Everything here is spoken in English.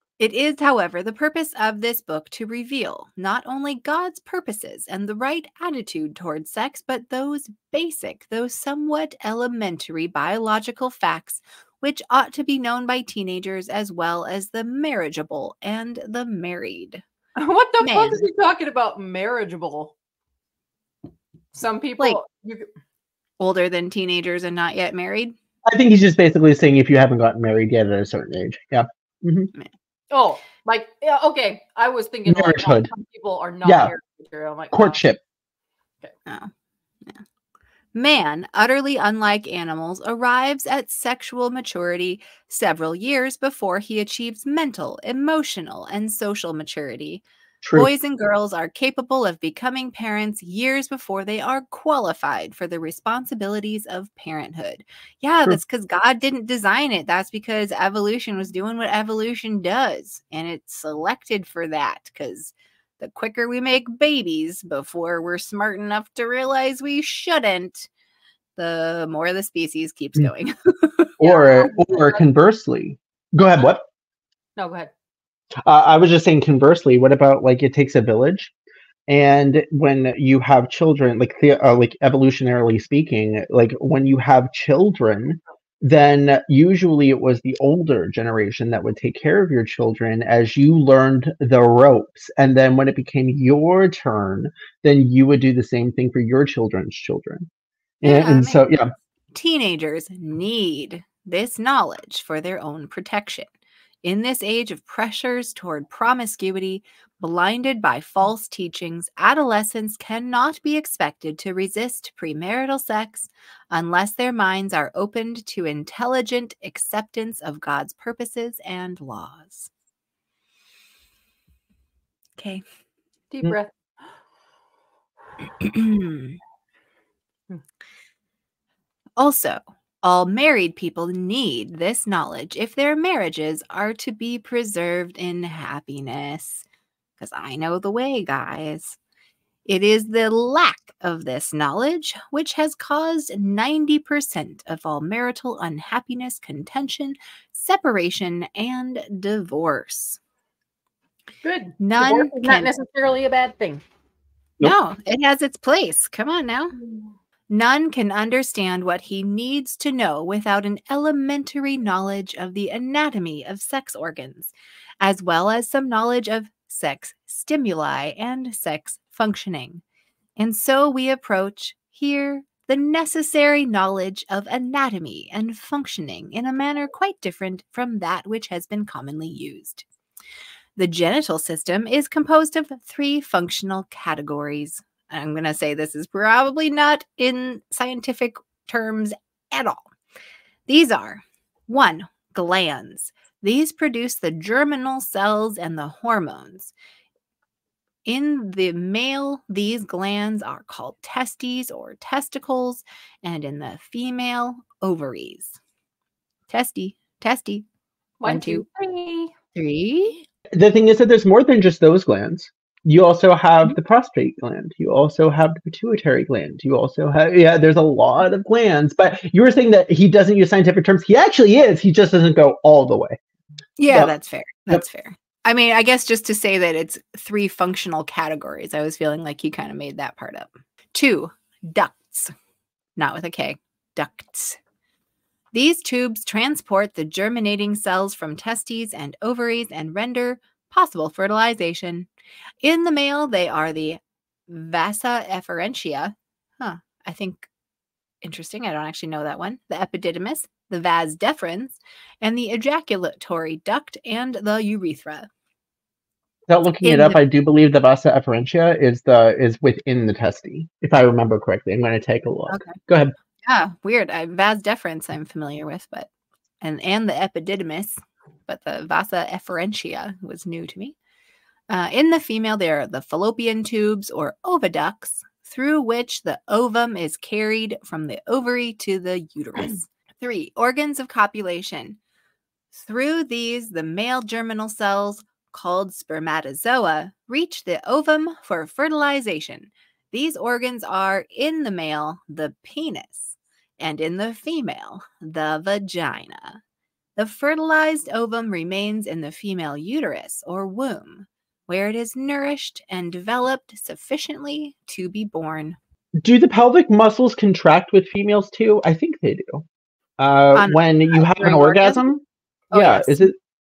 It is, however, the purpose of this book to reveal not only God's purposes and the right attitude towards sex, but those basic, though somewhat elementary biological facts which ought to be known by teenagers as well as the marriageable and the married. What the Man. fuck is he talking about? Marriageable. Some people, Like- you, Older than teenagers and not yet married? I think he's just basically saying if you haven't gotten married yet at a certain age. Yeah. Mm-hmm. Oh, like yeah, okay. I was thinking like, Marriagehood. some people are not Yeah. material. I'm like, no. Courtship. Oh, yeah. Man, utterly unlike animals, arrives at sexual maturity several years before he achieves mental, emotional, and social maturity. True. Boys and girls are capable of becoming parents years before they are qualified for the responsibilities of parenthood. Yeah, True. that's because God didn't design it. That's because evolution was doing what evolution does. And it's selected for that because the quicker we make babies before we're smart enough to realize we shouldn't, the more the species keeps Mm. going. Or or conversely. Go ahead, what? No, go ahead. Uh, I was just saying conversely, what about like it takes a village? And when you have children, like the, uh, like evolutionarily speaking, like when you have children, then usually it was the older generation that would take care of your children as you learned the ropes. And then when it became your turn, then you would do the same thing for your children's children. And, Yeah, and so, yeah, Teenagers need this knowledge for their own protection. In this age of pressures toward promiscuity, blinded by false teachings, adolescents cannot be expected to resist premarital sex unless their minds are opened to intelligent acceptance of God's purposes and laws. Okay. Deep Mm. breath. also, all married people need this knowledge if their marriages are to be preserved in happiness. Because I know the way, guys. It is the lack of this knowledge which has caused 90% of all marital unhappiness, contention, separation, and divorce. Good. None Divorce is not necessarily a bad thing. Nope. No, it has its place. Come on now. None can understand what he needs to know without an elementary knowledge of the anatomy of sex organs, as well as some knowledge of sex stimuli and sex functioning. And so we approach here the necessary knowledge of anatomy and functioning in a manner quite different from that which has been commonly used. The genital system is composed of three functional categories. I'm going to say this is probably not in scientific terms at all. These are one, glands. These produce the germinal cells and the hormones. In the male, these glands are called testes or testicles, and in the female, ovaries. Testy, testy, One, One, two. two, three. three. the thing is that there's more than just those glands. You also have mm-hmm. the prostate gland. You also have the pituitary gland. You also have yeah. There's a lot of glands, but you were saying that he doesn't use scientific terms. He actually is. He just doesn't go all the way. Yeah, Yep. that's fair. That's fair. I mean, I guess just to say that it's three functional categories, I was feeling like you kind of made that part up. Two, ducts, not with a K, ducts. These tubes transport the germinating cells from testes and ovaries and render possible fertilization. In the male, they are the vasa efferentia. Huh. I think interesting. I don't actually know that one. The epididymis, the vas deferens, and the ejaculatory duct and the urethra. Without looking it up, the- I do believe the vasa efferentia is the is within the testy, if I remember correctly. I'm going to take a look. Okay. Go ahead. Yeah, weird. I, vas deferens I'm familiar with, but and and the epididymis, but the vasa efferentia was new to me. Uh, in the female, there are the fallopian tubes or oviducts through which the ovum is carried from the ovary to the uterus. Three organs of copulation. Through these, the male germinal cells, called spermatozoa, reach the ovum for fertilization. These organs are in the male, the penis, and in the female, the vagina. The fertilized ovum remains in the female uterus or womb, where it is nourished and developed sufficiently to be born. Do the pelvic muscles contract with females too? I think they do. Uh, when you have an orgasm? orgasm? Oh, yeah. yes. Is it?